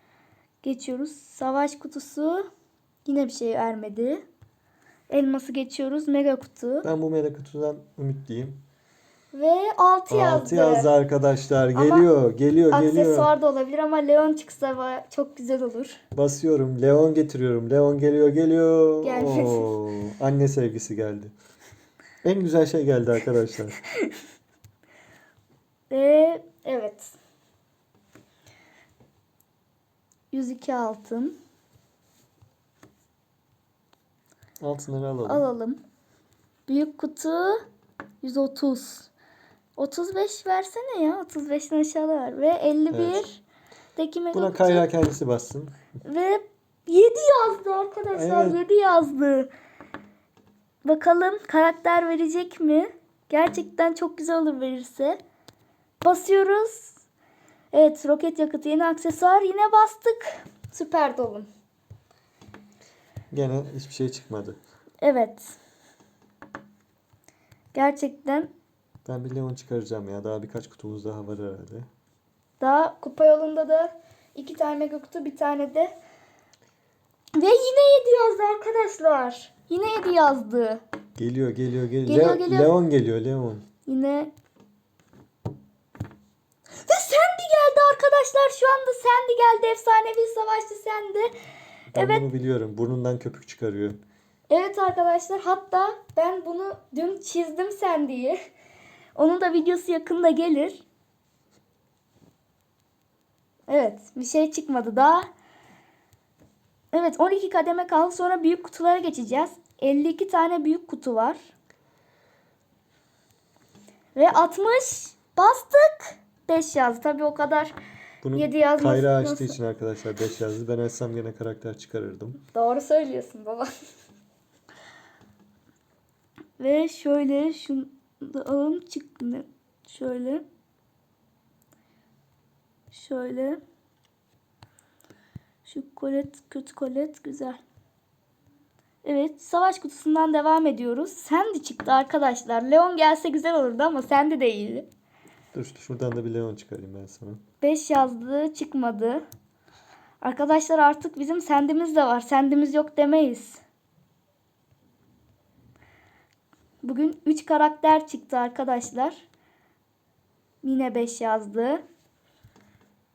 Geçiyoruz. Savaş kutusu yine bir şey vermedi. Elması geçiyoruz. Mega kutu. Ben bu mega kutudan ümitliyim. Ve 6 yazdı. 6 yazdı arkadaşlar. Ama Geliyor, geliyor, geliyor. Aksesuar da olabilir ama Leon çıksa çok güzel olur. Basıyorum. Leon getiriyorum. Leon geliyor, geliyor. Gelmedi. Oo, anne sevgisi geldi. En güzel şey geldi arkadaşlar. Ve evet. 102 altın. Altınları alalım. Alalım. Büyük kutu 130. 35 versene ya. 35'ten aşağıda ver. Ve 51 Evet. deki mega Buna. Kayra kendisi bassın. Ve 7 yazdı arkadaşlar. Evet. 7 yazdı. Bakalım karakter verecek mi? Gerçekten çok güzel olur verirse. Basıyoruz. Evet roket yakıtı yeni aksesuar. Yine bastık. Süper dolum. Gene hiçbir şey çıkmadı. Evet. Gerçekten Ben bir Leon çıkaracağım ya. Daha birkaç kutumuz daha var herhalde. Daha kupa yolunda da iki tane mega kutu bir tane de ve yine 7 yazdı arkadaşlar. Yine 7 yazdı. Geliyor geliyor geliyor. Geliyor, Leo- geliyor. Leon geliyor Leon. Yine ve Sandy geldi arkadaşlar. Şu anda Sandy geldi. Efsanevi savaşçı Sandy. Ben Evet. bunu biliyorum. Burnundan köpük çıkarıyor. Evet arkadaşlar hatta ben bunu dün çizdim Sandy'yi. Onun da videosu yakında gelir. Evet bir şey çıkmadı daha. Evet 12 kademe kaldı sonra büyük kutulara geçeceğiz. 52 tane büyük kutu var. Ve 60 bastık. 5 yazdı. Tabii o kadar Bunu 7 yazması Kayra açtığı nasıl- için arkadaşlar 5 yazdı. Ben açsam gene karakter çıkarırdım. Doğru söylüyorsun baba. Ve şöyle şunu da alalım çıktı. Şöyle. Şöyle. Şu kolet, kötü kolet güzel. Evet, savaş kutusundan devam ediyoruz. Sandy çıktı arkadaşlar. Leon gelse güzel olurdu ama Sandy de iyiydi. Dur şuradan da bir Leon çıkarayım ben sana. 5 yazdı, çıkmadı. Arkadaşlar artık bizim sendimiz de var. Sendimiz yok demeyiz. Bugün 3 karakter çıktı arkadaşlar. Yine 5 yazdı.